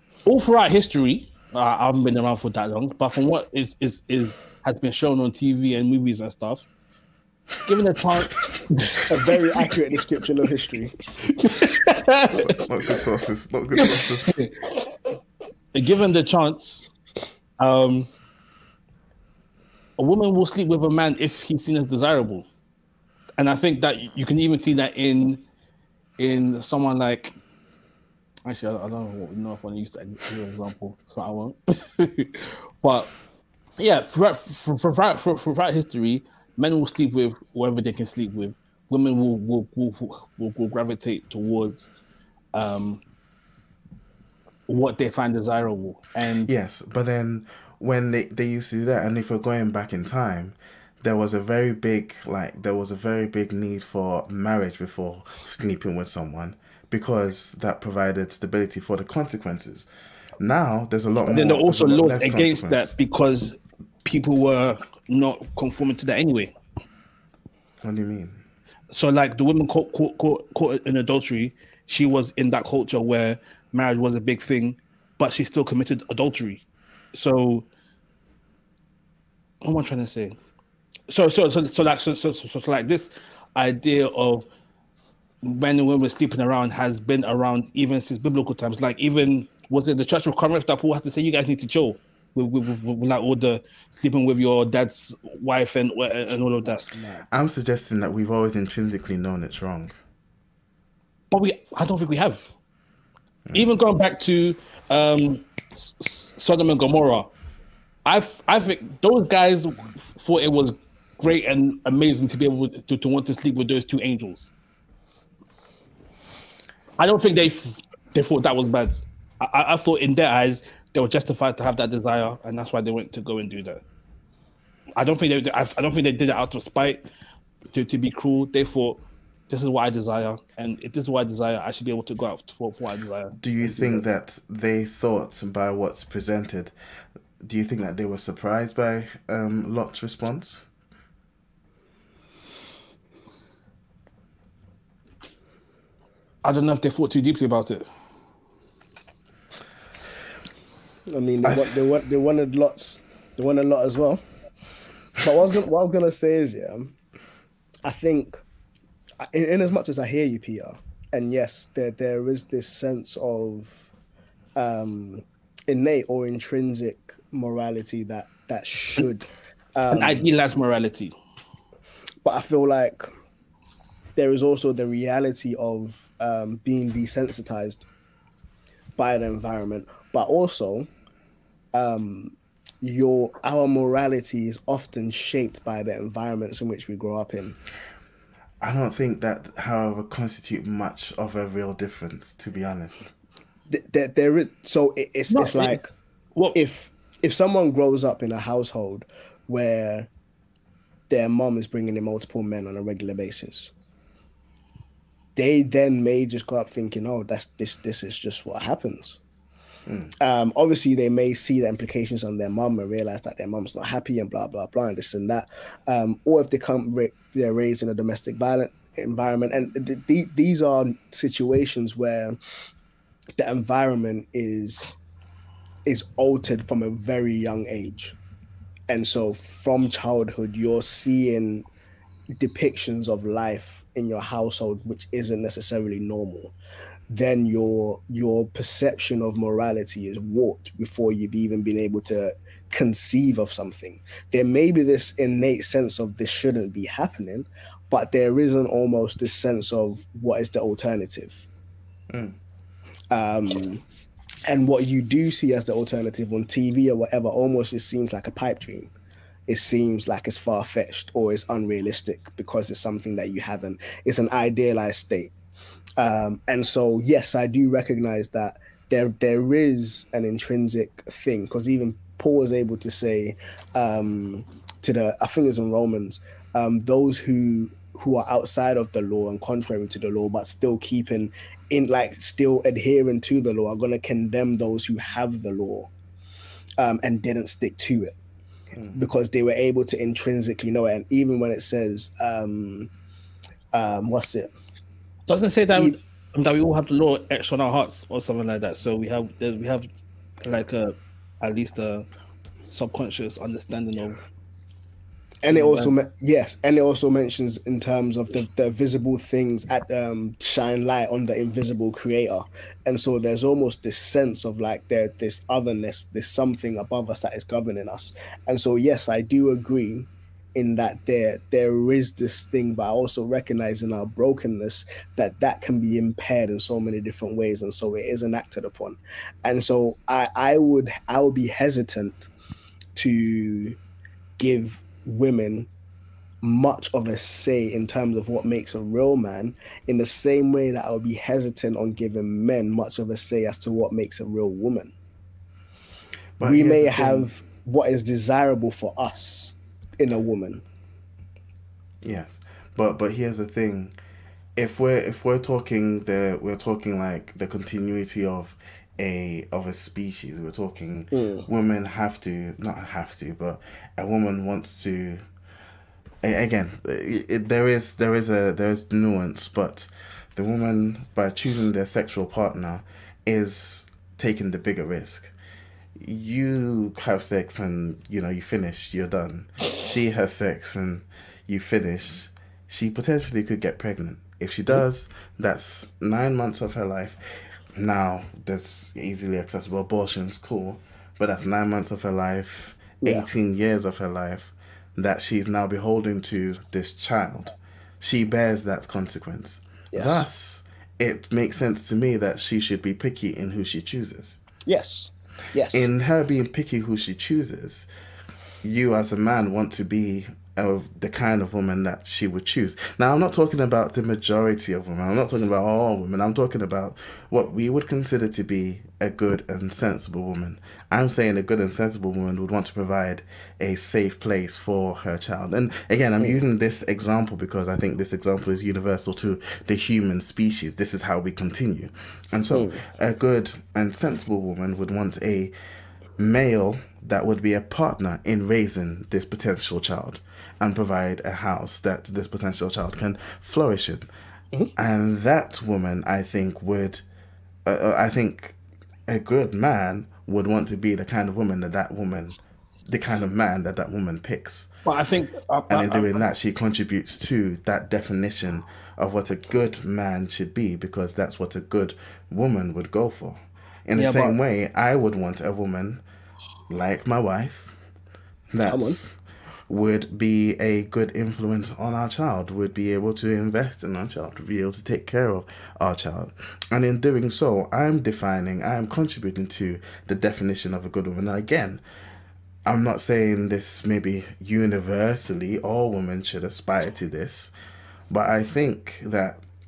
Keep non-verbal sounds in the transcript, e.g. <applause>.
all throughout history, uh, I haven't been around for that long, but from what is is is has been shown on TV and movies and stuff, given a chance, <laughs> A very accurate description of history. <laughs> not good sources. Not good sources. <laughs> given the chance, um, a woman will sleep with a man if he's seen as desirable, and I think that you can even see that in in someone like. Actually, I don't know, know if I want to use that as an example, so I won't. <laughs> but yeah, throughout, throughout, throughout, throughout history, men will sleep with whoever they can sleep with. Women will will will, will, will gravitate towards um, what they find desirable. And Yes, but then when they, they used to do that, and if we're going back in time, there was a very big like there was a very big need for marriage before sleeping with someone because that provided stability for the consequences. Now there's a lot more. then there are also laws against that because people were not conforming to that anyway. What do you mean? So, like the woman caught, caught, caught, caught in adultery, she was in that culture where marriage was a big thing, but she still committed adultery. So, what am I trying to say? So, so, so, so, like, so, so, so, so, like this idea of men and women sleeping around has been around even since biblical times. Like, even was it the Church of Corinth that Paul had to say, "You guys need to chill." With, with, with, with like all the sleeping with your dad's wife and and all of that. I'm suggesting that we've always intrinsically known it's wrong. but we I don't think we have. Even going back to um, Sodom and Gomorrah, I I think those guys thought it was great and amazing to be able to, to want to sleep with those two angels. I don't think they they thought that was bad. I- I, thought in their eyes they were justified to have that desire, and that's why they went to go and do that. I don't think they. I, I don't think they did it out of spite to, to be cruel. They thought this is what I desire, and if this is what I desire, I should be able to go out for, for what I desire. Do you think that they thought by what's presented? Do you think that they were surprised by um, Lot's response? I don't know if they thought too deeply about it. I mean, they, want, they, want, they wanted lots. They wanted a lot as well. But what I was gonna, what I was gonna say is, yeah, I think, in, in as much as I hear you, Peter, and yes, there there is this sense of um, innate or intrinsic morality that that should, um, An idealized morality. but I feel like there is also the reality of um, being desensitized by the environment, but also um, your our morality is often shaped by the environments in which we grow up in. I don't think that, however, constitute much of a real difference. To be honest, There, there is so it, it's No, it's it- like Well, if if someone grows up in a household where their mom is bringing in multiple men on a regular basis they then may just go up thinking oh that's this this is just what happens um obviously they may see the implications on their mom and realize that their mom's not happy and blah blah blah and this and that um or if they come they're raised in a domestic violent environment and th- th- these are situations where the environment is is altered from a very young age. And so from childhood, you're seeing depictions of life in your household which isn't necessarily normal. Then your your perception of morality is warped before you've even been able to conceive of something. There may be this innate sense of this shouldn't be happening, but there isn't almost this sense of what is the alternative. Um, and what you do see as the alternative on TV or whatever almost just seems like a pipe dream. It seems like it's far fetched or it's unrealistic because it's something that you haven't. It's an idealized state. Um, and so, yes, I do recognize that there there is an intrinsic thing because even Paul was able to say um, to the I think it's in Romans, um, those who who are outside of the law and contrary to the law, but still keeping in like still adhering to the law, are going to condemn those who have the law um, and didn't stick to it because they were able to intrinsically know it. And even when it says, um, um, what's it? Doesn't say that You- that we all have the law etched on our hearts or something like that. So we have we have like a at least a subconscious understanding of and it also me- yes and it also mentions in terms of the, the visible things at um shine light on the invisible creator. And so there's almost this sense of like there this otherness this something above us that is governing us. And so yes i do agree in that there there is this thing but I also recognize in our brokenness that that can be impaired in so many different ways and so it isn't acted upon and so i i would i would be hesitant to give women much of a say in terms of what makes a real man in the same way that I would be hesitant on giving men much of a say as to what makes a real woman. But we may have what is desirable for us in a woman. Yes, but but here's the thing: if we're if we're talking the we're talking like the continuity of a of a species. We're talking hmm. women have to not have to, but a woman wants to. Again, it, it, there is there is a there is nuance, but the woman by choosing their sexual partner is taking the bigger risk you have sex and you know you finish you're done. She has sex and you finish. She potentially could get pregnant. If she does that's nine months of her life. Now there's easily accessible. Abortions cool but that's nine months of her life Yeah. 18 years of her life that she's now beholden to this child. She bears that consequence. Yes. thus it makes sense to me that she should be picky in who she chooses. Yes. Yes. in her being picky who she chooses, you as a man want to be of the kind of woman that she would choose. Now, I'm not talking about the majority of women. I'm not talking about all women. I'm talking about what we would consider to be a good and sensible woman. I'm saying a good and sensible woman would want to provide a safe place for her child. And again, I'm using this example because I think this example is universal to the human species. This is how we continue. And so, a good and sensible woman would want a male that would be a partner in raising this potential child and provide a house that this potential child can flourish in. And that woman, I think, would, uh, uh, I think, a good man would want to be the kind of woman that that woman, the kind of man that that woman picks. But I think, uh, And uh, in doing that, she contributes to that definition of what a good man should be because that's what a good woman would go for. In the Yeah, same way, I would want a woman like my wife that would be a good influence on our child, would be able to invest in our child, would be able to take care of our child. And in doing so, I'm defining, I'm contributing to the definition of a good woman. Now, again, I'm not saying this maybe universally, all women should aspire to this, but I think that